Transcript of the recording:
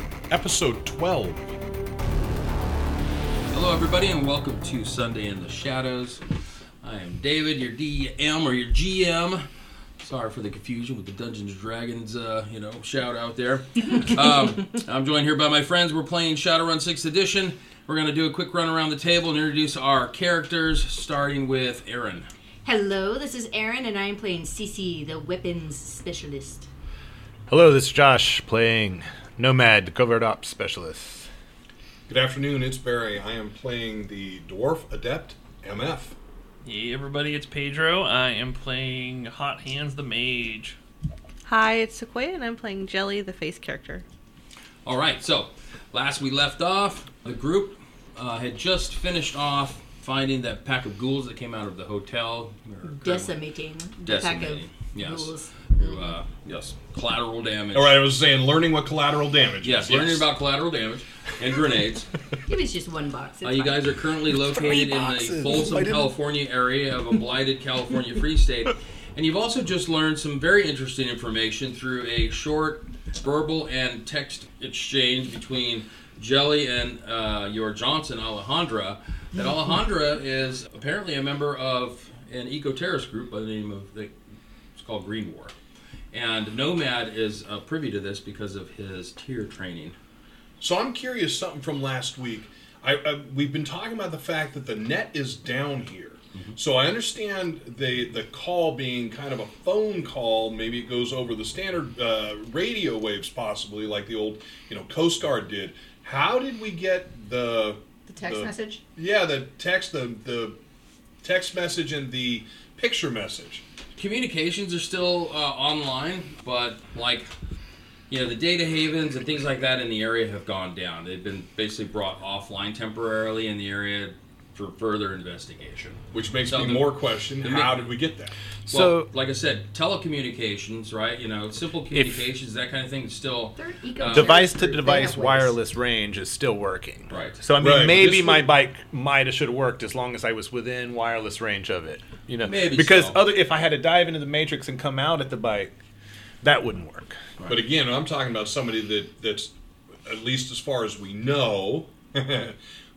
episode 12. Hello, everybody, and welcome to Sunday in the Shadows. I am David, your DM or your GM. Sorry for the confusion with the Dungeons and Dragons, uh, you know, shout out there. um, I'm joined here by my friends. We're playing Shadowrun 6th Edition. We're going to do a quick run around the table and introduce our characters, starting with Aaron. Hello, this is Erin, and I am playing Cece, the weapons specialist. Hello, this is Josh playing Nomad Covert Ops Specialist. Good afternoon, it's Barry. I am playing the Dwarf Adept MF. Hey everybody, it's Pedro. I am playing Hot Hands the Mage. Hi, it's Sequoia, and I'm playing Jelly, the face character. All right, so last we left off, the group uh, had just finished off finding that pack of ghouls that came out of the hotel. or- Decimating the pack of Decimating, yes. ghouls. Through, uh, yes, collateral damage. All right, I was saying learning what collateral damage Yes, is. learning about collateral damage and grenades. It was just one box. Oh, Uh, you guys are currently located in the Folsom, California area of a blighted California free state. And you've also just learned some very interesting information through a short verbal and text exchange between Jelly and uh, your Johnson, Alejandra. That Alejandra is apparently a member of an eco terrorist group by the name of, the, it's called Green War. And Nomad is uh, privy to this because of his tier training. So I'm curious something from last week. I, I we've been talking about the fact that the net is down here. So I understand the the call being kind of a phone call. Maybe it goes over the standard uh, radio waves, possibly like the old you know Coast Guard did. How did we get the the text the- message. yeah the text the the text message and the picture message? communications are still uh, online, but like you know, the data havens and things like that in the area have gone down. They've been basically brought offline temporarily in the area for further investigation. Which makes So me the- more question: the- How did we get that? So, So- like I said, telecommunications, right? You know, simple communications, that kind of thing, is still They're eco- Device They to have waves. device wireless range is still working. Right. So I mean, Right, but maybe this my would- bike might have should have worked as long as I was within wireless range of it. You know, Maybe because so. other if I had to dive into the matrix and come out at the bike, that wouldn't work. But again, I'm talking about somebody that that's at least as far as we know